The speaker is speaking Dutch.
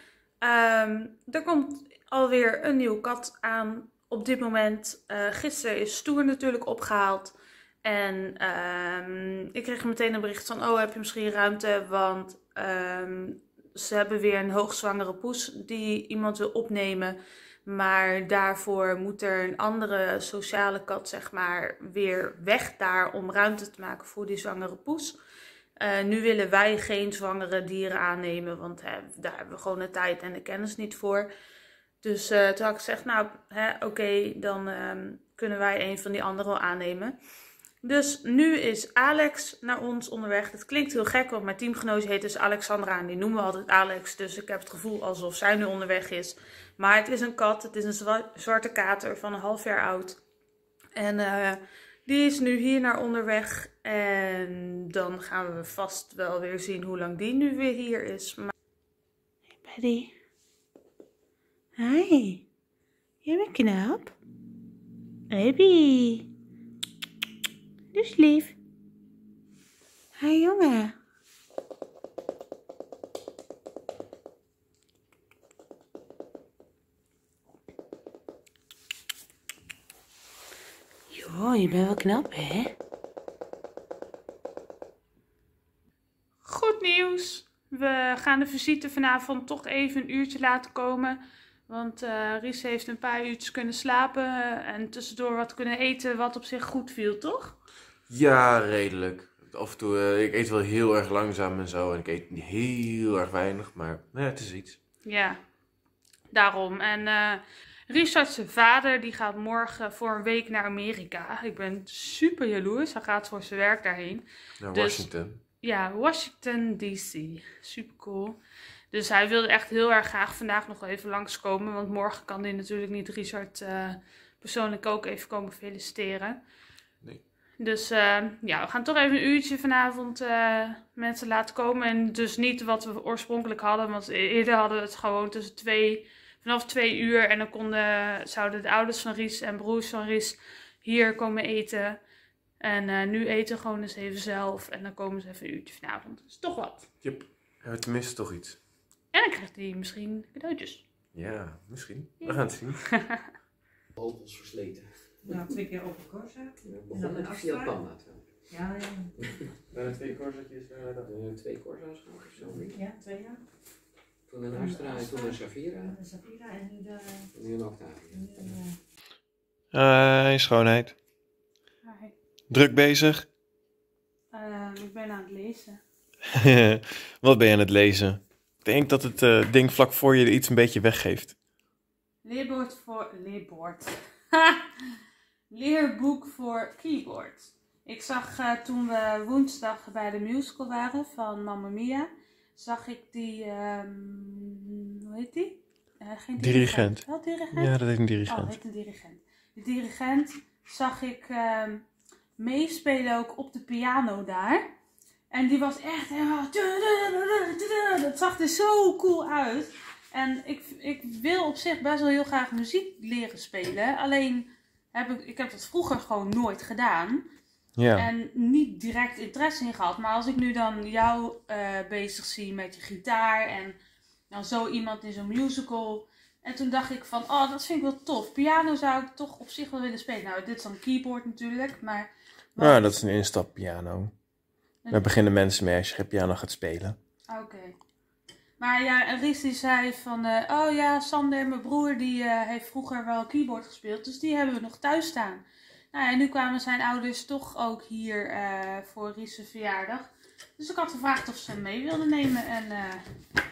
Um, er komt alweer een nieuwe kat aan op dit moment. Uh, gisteren is Stoer natuurlijk opgehaald. En um, ik kreeg meteen een bericht van, oh heb je misschien ruimte? Want um, ze hebben weer een hoogzwangere poes die iemand wil opnemen. Maar daarvoor moet er een andere sociale kat, zeg maar, weer weg daar om ruimte te maken voor die zwangere poes. Uh, nu willen wij geen zwangere dieren aannemen, want hè, daar hebben we gewoon de tijd en de kennis niet voor. Dus uh, toen had ik gezegd, nou, oké, dan um, kunnen wij een van die anderen wel aannemen. Dus nu is Alex naar ons onderweg. Het klinkt heel gek, want mijn teamgenoot heet dus Alexandra en die noemen we altijd Alex. Dus ik heb het gevoel alsof zij nu onderweg is. Maar het is een kat, het is een zwa zwarte kater van een half jaar oud. En uh, die is nu hier naar onderweg. En dan gaan we vast wel weer zien hoe lang die nu weer hier is. Maar... Hey Paddy. Hi. Jij bent knap. Baby. Dus lief. Hi jongen. Joh, je bent wel knap, hè? Goed nieuws. We gaan de visite vanavond toch even een uurtje laten komen. Want uh, Ries heeft een paar uurtjes kunnen slapen en tussendoor wat kunnen eten wat op zich goed viel, toch? Ja, redelijk. Af en toe, uh, ik eet wel heel erg langzaam en zo. En ik eet heel erg weinig, maar nou ja, het is iets. Ja, daarom. En uh, Richard, zijn vader, die gaat morgen voor een week naar Amerika. Ik ben super jaloers. Hij gaat voor zijn werk daarheen. Naar dus, Washington. Ja, Washington DC. Super cool. Dus hij wilde echt heel erg graag vandaag nog even langskomen. Want morgen kan hij natuurlijk niet Richard uh, persoonlijk ook even komen feliciteren. Nee. Dus uh, ja, we gaan toch even een uurtje vanavond uh, mensen laten komen. En dus niet wat we oorspronkelijk hadden. Want eerder hadden we het gewoon tussen twee, vanaf twee uur. En dan konden, zouden de ouders van Ries en broers van Ries hier komen eten. En uh, nu eten we gewoon eens even zelf. En dan komen ze even een uurtje vanavond. Dus toch wat. Yep. Ja, tenminste toch iets. En dan krijgt hij misschien cadeautjes. Ja, misschien. We gaan het zien. Vogels versleten. Nou, twee keer over Corsa. Ja, begon met via Panda trouwens. Ja, ja. Bijna twee korsatjes. Uh, twee Corsa's gehad of zo. Ja, twee jaar. Toen een Astra en toen een Safira. Een Safira en nu de... En nu een Octavia. een, Hi, schoonheid. Hi. Druk bezig? Uh, ik ben aan het lezen. Wat ben je aan het lezen? denk dat het eh, ding vlak voor je iets een beetje weggeeft. Leerboord voor. Leerboord. Leerboek voor keyboard. Ik zag eh, toen we woensdag bij de musical waren van Mamma Mia, zag ik die. ehm, hoe heet die? Eh, geen Dirigent. Wel dirigent? Ja, dat is een Oh, dirigent. heet een dirigent. De dirigent zag ik ehm, meespelen ook op de piano daar. En die was echt helemaal... Dat zag er zo cool uit. En ik, ik wil op zich best wel heel graag muziek leren spelen. Alleen heb ik, ik heb dat vroeger gewoon nooit gedaan. Ja. En niet direct interesse in gehad. Maar als ik nu dan jou eh, bezig zie met je gitaar en dan zo iemand in zo'n musical. En toen dacht ik van, oh, dat vind ik wel tof. Piano zou ik toch op zich wel willen spelen. Nou, dit is dan keyboard natuurlijk, maar... Nou, dat is een instappiano. Daar beginnen mensen mee als je piano gaat spelen. Oké. Maar ja, en Ries die zei van, eh, oh ja, Sander mijn broer die eh, heeft vroeger wel keyboard gespeeld, dus die hebben we nog thuis staan. Nou ja, en nu kwamen zijn ouders toch ook hier eh, voor Ries' verjaardag. Dus ik had gevraagd of ze hem mee wilden nemen en